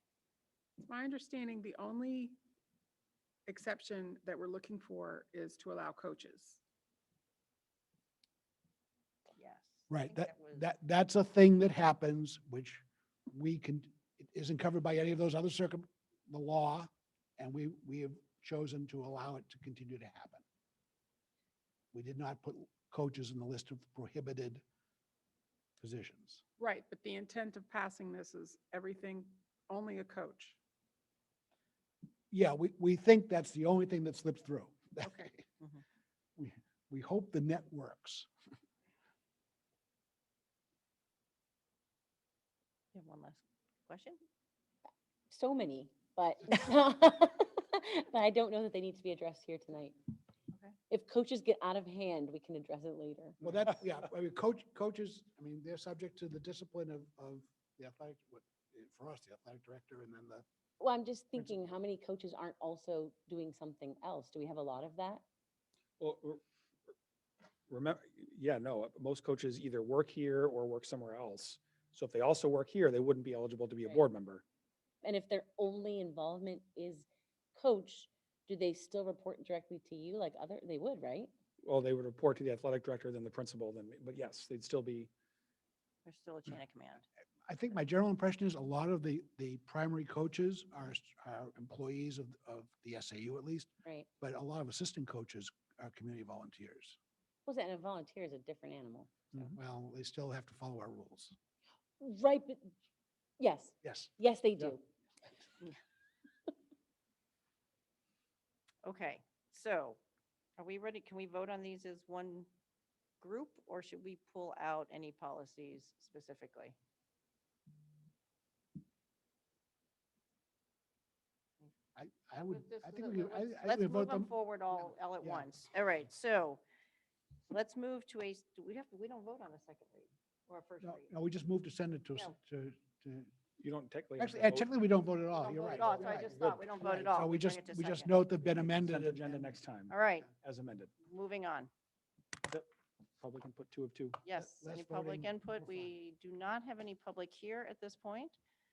it's my understanding the only exception that we're looking for is to allow coaches. Yes. I Right, think that, was- that, that's a thing that happens, which we can, it isn't covered by any of those other circum, the law, and we, we have chosen to allow it to continue to happen. We did not put coaches in the list of prohibited positions. Right, but the intent of passing this is everything, only a coach. Yeah, we, we think that's the only thing that slips through. Okay. Mhm. We, we hope the net works. You have one last question? So many, but, but I don't know that they need to be addressed here tonight. Okay. If coaches get out of hand, we can address it later. Well, that's, yeah, I mean, coach, coaches, I mean, they're subject to the discipline of, of the athletic, what, eh, for us, the athletic director and then the, Well, I'm just Principal. thinking, how many coaches aren't also doing something else? Do we have a lot of that? Well, remember, yeah, no, uh, most coaches either work here or work somewhere else. So if they also work here, they wouldn't be eligible to be a Right. board member. And if their only involvement is coach, do they still report directly to you like other, they would, right? Well, they would report to the athletic director, then the principal, then, me, but yes, they'd still be, There's still a chain of command. I think my general impression is a lot of the, the primary coaches are, s- are employees of, of the SAU at least, Right. but a lot of assistant coaches are community volunteers. Was that, and a volunteer is a different animal. Mhm. Well, they still have to follow our rules. Right, but, yes, Yes. yes, they Yeah. do. Okay, so are we ready? Can we vote on these as one group or should we pull out any policies specifically? I, I would, Let's just- I think let- we, could- let- I, let's- I think Let's we move vote them them. forward all, all at yeah. once. All right, so let's move to a, s- do we have, to- we don't vote on a second read or a first No, read. no, we just moved to send it to, s- No. to, to, you don't technically. have actually, to eh, vote. technically, we don't vote at We all. don't You're vote right. at all, you're Oh, so I right. just Good. thought we don't vote at Right, all. So we bring just, it to we just second. note they've been Consent amended. and- agenda and- next time, All right, as amended. moving on. Public can put two of two. Yes, less any public voting, input? we're We fine. do not have any public here at this point.